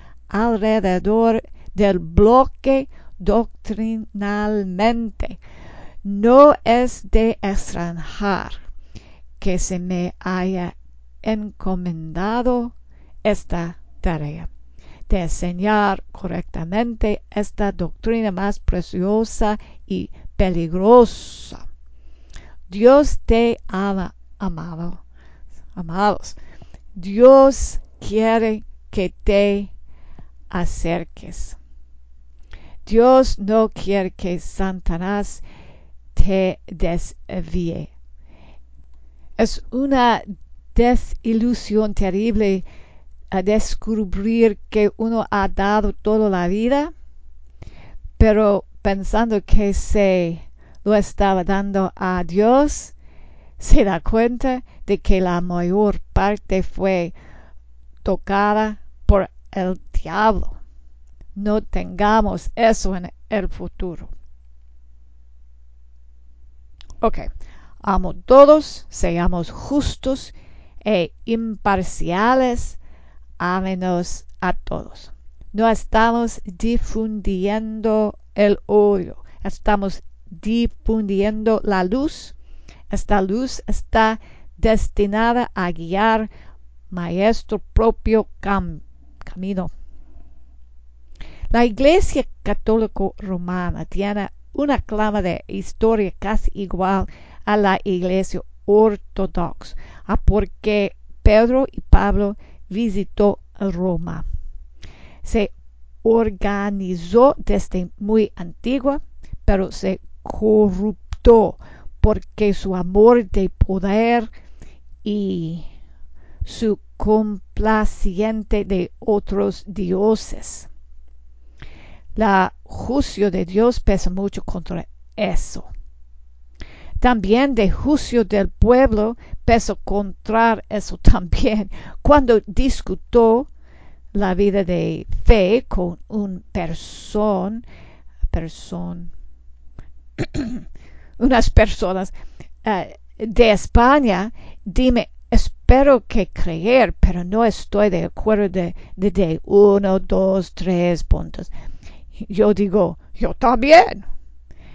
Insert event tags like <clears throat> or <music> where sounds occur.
alrededor del bloque doctrinalmente. No es de extranjar que se me haya encomendado esta tarea de enseñar correctamente esta doctrina más preciosa y peligrosa. Dios te ama, amado, amados. Dios quiere que te acerques. Dios no quiere que Satanás te desvíe. Es una desilusión terrible a descubrir que uno ha dado toda la vida, pero pensando que se lo estaba dando a Dios, se da cuenta de que la mayor parte fue tocada por el diablo. No tengamos eso en el futuro. Ok, amo todos, seamos justos e imparciales, ámenos a todos. No estamos difundiendo el odio, estamos difundiendo la luz. Esta luz está destinada a guiar maestro propio cam camino. La Iglesia Católica Romana tiene una clama de historia casi igual a la Iglesia Ortodoxa, porque Pedro y Pablo visitó Roma. Se organizó desde muy antigua, pero se corruptó porque su amor de poder y su complaciente de otros dioses. La juicio de Dios pesa mucho contra eso. También de juicio del pueblo pesa contra eso <laughs> también. Cuando discutió la vida de fe con un person, <clears throat> unas personas uh, de España, dime, espero que creer, pero no estoy de acuerdo de, de, de uno, dos, tres puntos. Yo digo, yo también.